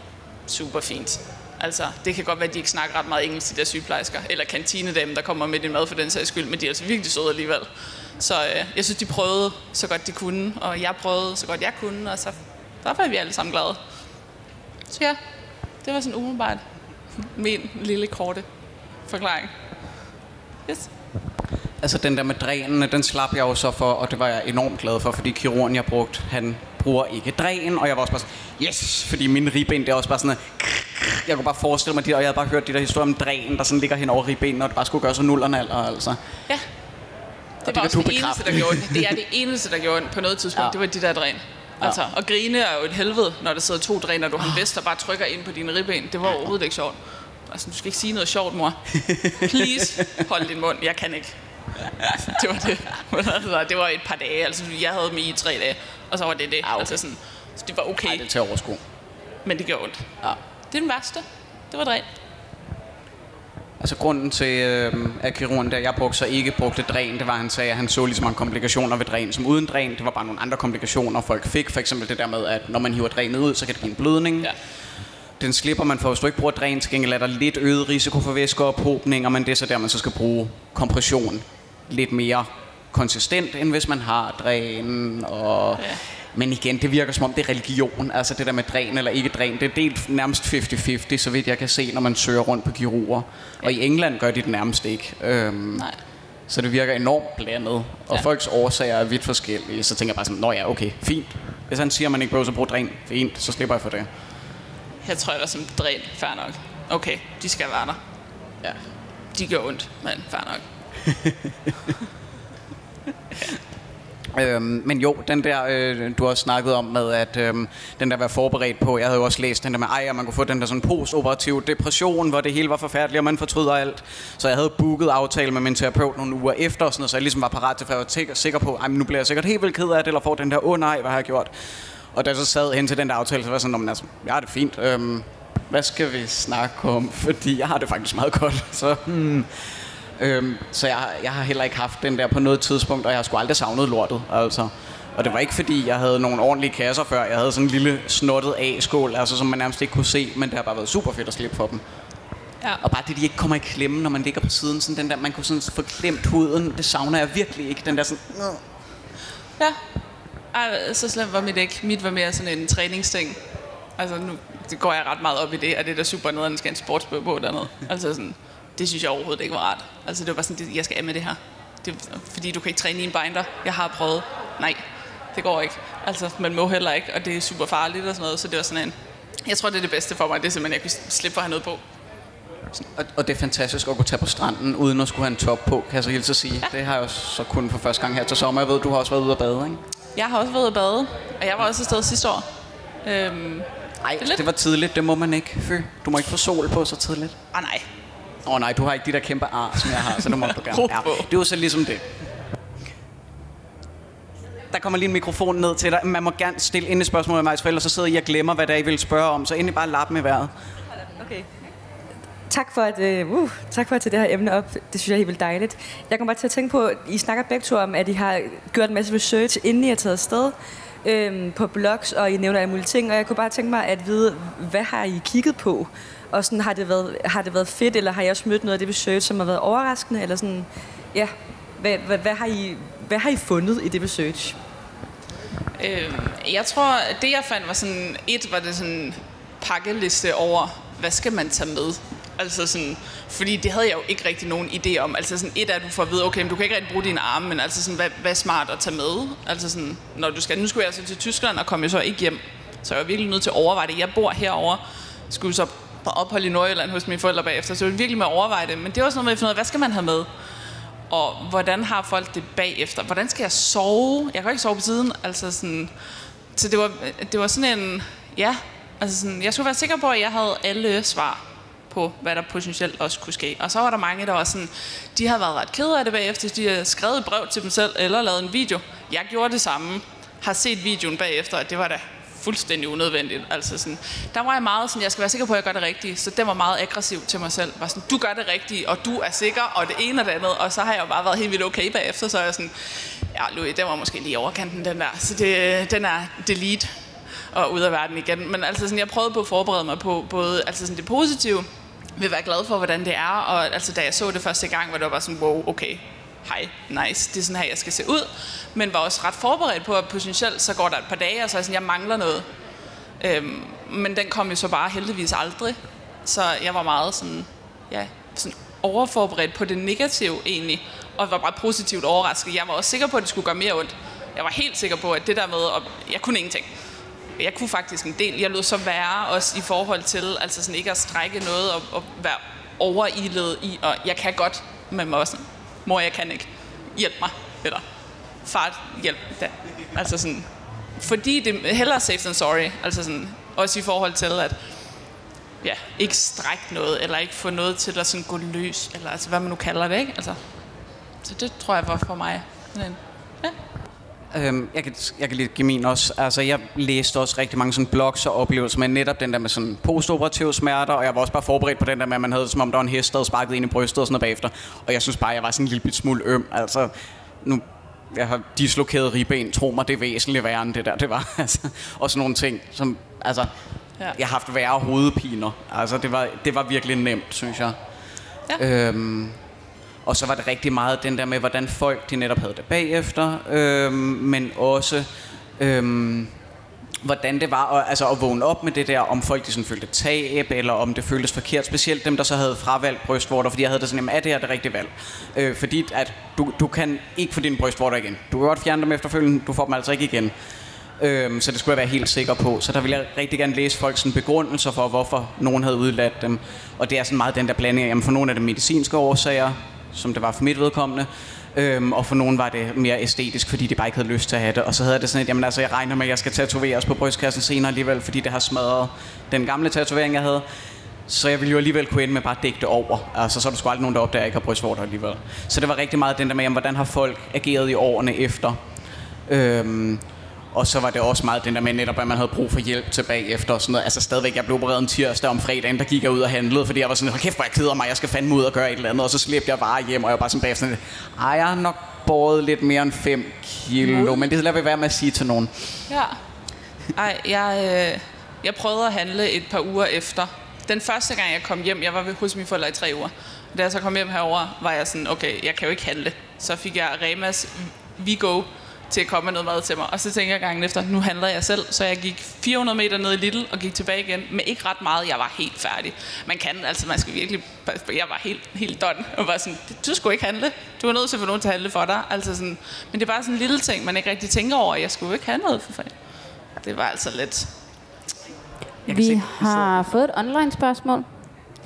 super fint. Altså, det kan godt være, at de ikke snakker ret meget engelsk, de der sygeplejersker, eller kantinedame, der kommer med din mad for den sags skyld, men de er altså virkelig søde alligevel. Så øh, jeg synes, de prøvede så godt de kunne, og jeg prøvede så godt jeg kunne, og så der var vi alle sammen glade. Så ja, det var sådan umiddelbart min lille korte forklaring. Yes. Altså den der med drænene, den slap jeg jo så for, og det var jeg enormt glad for, fordi kirurgen jeg brugte, han bruger ikke dræn, og jeg var også bare sådan, yes, fordi min ribben, det er også bare sådan, jeg kunne bare forestille mig det, og jeg havde bare hørt de der historier om dræn, der sådan ligger hen over ribbenene, og det bare skulle gøre så nullerne alder, altså. Ja. Det, det var også det eneste, der gjorde det. Det er det eneste, der gjorde på noget tidspunkt. Ja. Det var de der dræn. Altså, ja. og grine er jo et helvede, når der sidder to dræner, du har en vest, der bare trykker ind på dine ribben. Det var overhovedet ikke sjovt. Altså, du skal ikke sige noget sjovt, mor. Please, hold din mund. Jeg kan ikke. Det var det. Altså, det var et par dage. Altså, jeg havde dem i tre dage, og så var det det. Ah, okay. Altså, sådan, så det var okay. Ej, det til overskue. Men det gjorde ondt. Ja. Det er den værste. Det var dræn. Altså grunden til, øh, at kirurgen der, jeg brugte så ikke brugte dræn, det var, at han sagde, at han så lige så mange komplikationer ved dræn som uden dræn. Det var bare nogle andre komplikationer, folk fik. For eksempel det der med, at når man hiver drænet ud, så kan det give en blødning. Ja. Den slipper man for, hvis du ikke bruger dræn, til gengæld er der lidt øget risiko for væskeophobninger, men det er så der, man så skal bruge kompression lidt mere konsistent, end hvis man har dræn og ja. Men igen, det virker som om, det er religion. Altså det der med dræn eller ikke dræn. Det er delt nærmest 50-50, så vidt jeg kan se, når man søger rundt på kirurger. Ja. Og i England gør de det nærmest ikke. Øhm, Nej. Så det virker enormt blandet. Og ja. folks årsager er vidt forskellige. Så tænker jeg bare sådan, nå ja, okay, fint. Hvis han siger, at man ikke behøver at bruge dræn, fint, så slipper jeg for det. Jeg tror, jeg var som dræn, fair nok. Okay, de skal være der. Ja. De gør ondt, men fair nok. ja. Øhm, men jo, den der, øh, du har snakket om med, at øh, den der var forberedt på, jeg havde jo også læst den der med, ej, at man kunne få den der sådan postoperativ depression, hvor det hele var forfærdeligt, og man fortryder alt. Så jeg havde booket aftale med min terapeut nogle uger efter, og sådan noget, så jeg ligesom var parat til, for jeg var sikker på, ej, nu bliver jeg sikkert helt vildt ked af det, eller får den der, åh oh, nej, hvad har jeg gjort? Og da jeg så sad hen til den der aftale, så var jeg sådan, altså, jeg har det fint. Øhm, hvad skal vi snakke om? Fordi jeg har det faktisk meget godt. Så, hmm. Øhm, så jeg, jeg har heller ikke haft den der på noget tidspunkt, og jeg har sgu aldrig savnet lortet. Altså. Og det var ikke fordi, jeg havde nogle ordentlige kasser før. Jeg havde sådan en lille snottet A-skål, altså, som man nærmest ikke kunne se, men det har bare været super fedt at slippe for dem. Ja. Og bare det, de ikke kommer i klemme, når man ligger på siden. Sådan den der, man kunne sådan få klemt huden. Det savner jeg virkelig ikke. Den der sådan... Ja. Ej, så slemt var mit ikke. Mit var mere sådan en træningsting. Altså nu det går jeg ret meget op i det, og det er da super noget, at skal en sportsbøger på dernede. Altså sådan, det synes jeg overhovedet ikke var rart. Altså det var bare sådan, jeg skal af med det her. Det, fordi du kan ikke træne i en binder. Jeg har prøvet. Nej, det går ikke. Altså man må heller ikke, og det er super farligt og sådan noget. Så det var sådan en, jeg tror det er det bedste for mig, det er simpelthen, at jeg kunne slippe for at have noget på. Og, og det er fantastisk at kunne tage på stranden, uden at skulle have en top på, kan jeg så hilse at sige. Ja. Det har jeg også så kun for første gang her til sommer. Jeg ved, du har også været ude at bade, ikke? Jeg har også været ude at bade, og jeg var også afsted sidste år. Øhm, Ej, det, det var tidligt, det må man ikke, Fy. Du må ikke få sol på så tidligt. Ah nej, Åh oh, nej, du har ikke de der kæmpe ar, som jeg har, så du må du gerne. Ja, det er jo så ligesom det. Der kommer lige en mikrofon ned til dig. Man må gerne stille ind et spørgsmål med mig, for ellers så sidder I og glemmer, hvad der I vil spørge om. Så endelig bare lap med vejret. Okay. tak for, at, uh, uh, tak for at tage det her emne op. Det synes jeg er helt vildt dejligt. Jeg kommer bare til at tænke på, I snakker begge to om, at I har gjort en masse research, inden I har taget afsted øhm, på blogs, og I nævner alle mulige ting, og jeg kunne bare tænke mig at vide, hvad har I kigget på? Og sådan, har det været, har det været fedt, eller har I også mødt noget af det research, som har været overraskende? Eller sådan, ja, hvad, hvad, hvad, har, I, hvad har I fundet i det research? Øh, jeg tror, det jeg fandt var sådan, et var det sådan pakkeliste over, hvad skal man tage med? Altså sådan, fordi det havde jeg jo ikke rigtig nogen idé om. Altså sådan, et er, at du får at vide, okay, men du kan ikke rigtig bruge dine arme, men altså sådan, hvad, hvad er smart at tage med? Altså sådan, når du skal, nu skulle jeg altså til Tyskland og kom jo så ikke hjem. Så jeg var virkelig nødt til at overveje det. Jeg bor herover, skulle så på ophold i Nordjylland hos mine forældre bagefter, så jeg var virkelig med at overveje det. Men det var også noget med at finde ud af, hvad skal man have med? Og hvordan har folk det bagefter? Hvordan skal jeg sove? Jeg kan ikke sove på siden. Altså sådan, så det var, det var sådan en, ja, altså sådan, jeg skulle være sikker på, at jeg havde alle svar på, hvad der potentielt også kunne ske. Og så var der mange, der var sådan, de havde været ret kede af det bagefter, de havde skrevet et brev til dem selv, eller lavet en video. Jeg gjorde det samme, har set videoen bagefter, og det var da fuldstændig unødvendigt. Altså sådan, der var jeg meget sådan, jeg skal være sikker på, at jeg gør det rigtige. Så det var meget aggressiv til mig selv. Var sådan, du gør det rigtige, og du er sikker, og det ene og det andet. Og så har jeg jo bare været helt vildt okay bagefter, så er jeg sådan, ja Louis, den var måske lige overkanten, den der. Så det, den er delete og ud af verden igen. Men altså sådan, jeg prøvede på at forberede mig på både altså sådan det positive, vil være glad for, hvordan det er. Og altså, da jeg så det første gang, var det bare sådan, wow, okay, hej, nice, det er sådan her, jeg skal se ud. Men var også ret forberedt på, at potentielt så går der et par dage, og så er jeg sådan, jeg mangler noget. Øhm, men den kom jo så bare heldigvis aldrig. Så jeg var meget sådan, ja, sådan overforberedt på det negative egentlig, og var bare positivt overrasket. Jeg var også sikker på, at det skulle gøre mere ondt. Jeg var helt sikker på, at det der med, at jeg kunne ingenting jeg kunne faktisk en del. Jeg lød så værre også i forhold til, altså sådan ikke at strække noget og, og være overilet i, og jeg kan godt, men også sådan, mor, jeg kan ikke. Hjælp mig. Eller far, hjælp. Da. Altså sådan, fordi det hellere safe than sorry. Altså sådan, også i forhold til, at ja, ikke strække noget, eller ikke få noget til at sådan gå løs, eller altså, hvad man nu kalder det, ikke? Altså, så det tror jeg var for mig. Sådan ja. Øhm, jeg, kan, jeg kan lige give min også. Altså, jeg læste også rigtig mange sådan blogs og oplevelser med netop den der med sådan postoperative smerter, og jeg var også bare forberedt på den der med, at man havde som om der var en hest, der havde sparket ind i brystet og sådan noget bagefter. Og jeg synes bare, jeg var sådan en lille smule øm. Altså, nu, jeg har dislokeret ribben, tro mig, det er væsentligt værre end det der, det var. Altså, og sådan nogle ting, som, altså, ja. jeg har haft værre hovedpiner. Altså, det var, det var virkelig nemt, synes jeg. Ja. Øhm, og så var det rigtig meget den der med, hvordan folk de netop havde det bagefter, øhm, men også øhm, hvordan det var at, altså at vågne op med det der, om folk de sådan følte tab, eller om det føltes forkert. Specielt dem, der så havde fravalgt brystvorter, fordi jeg havde det sådan, jamen er det her det rigtige valg? Øh, fordi at du, du kan ikke få dine brystvorter igen. Du kan godt fjerne dem efterfølgende, du får dem altså ikke igen. Øhm, så det skulle jeg være helt sikker på. Så der vil jeg rigtig gerne læse folks sådan, begrundelser for, hvorfor nogen havde udladt dem. Og det er sådan meget den der blanding. Jamen for nogle af det medicinske årsager, som det var for mit vedkommende. Øhm, og for nogen var det mere æstetisk, fordi de bare ikke havde lyst til at have det. Og så havde det sådan et, jamen altså, jeg regner med, at jeg skal tatoveres på brystkassen senere alligevel, fordi det har smadret den gamle tatovering, jeg havde. Så jeg ville jo alligevel kunne ende med bare at dække det over. Altså, så er der sgu aldrig nogen, der opdager, at jeg ikke har brystvorter alligevel. Så det var rigtig meget den der med, jamen, hvordan har folk ageret i årene efter. Øhm, og så var det også meget den der med netop, at man havde brug for hjælp tilbage efter og sådan noget. Altså stadigvæk, jeg blev opereret en tirsdag om fredagen, der gik jeg ud og handlede, fordi jeg var sådan, hold kæft, hvor jeg keder mig, jeg skal fandme ud og gøre et eller andet. Og så slæbte jeg bare hjem, og jeg var bare sådan bagefter sådan, ej, jeg har nok båret lidt mere end 5 kilo, men det lader vi være med at sige til nogen. Ja. Ej, jeg, øh, jeg prøvede at handle et par uger efter. Den første gang, jeg kom hjem, jeg var hos mine forældre i tre uger. Da jeg så kom hjem herover, var jeg sådan, okay, jeg kan jo ikke handle. Så fik jeg Remas Vigo til at komme med noget mad til mig. Og så tænker jeg gangen efter, nu handler jeg selv. Så jeg gik 400 meter ned i Lidl og gik tilbage igen. Men ikke ret meget, jeg var helt færdig. Man kan, altså man skal virkelig, jeg var helt, helt done. Og var sådan, du skulle ikke handle. Du er nødt til at få nogen til at handle for dig. Altså sådan, men det er bare sådan en lille ting, man ikke rigtig tænker over. Jeg skulle ikke have noget for fanden. Det var altså lidt... Vi har fået et online spørgsmål.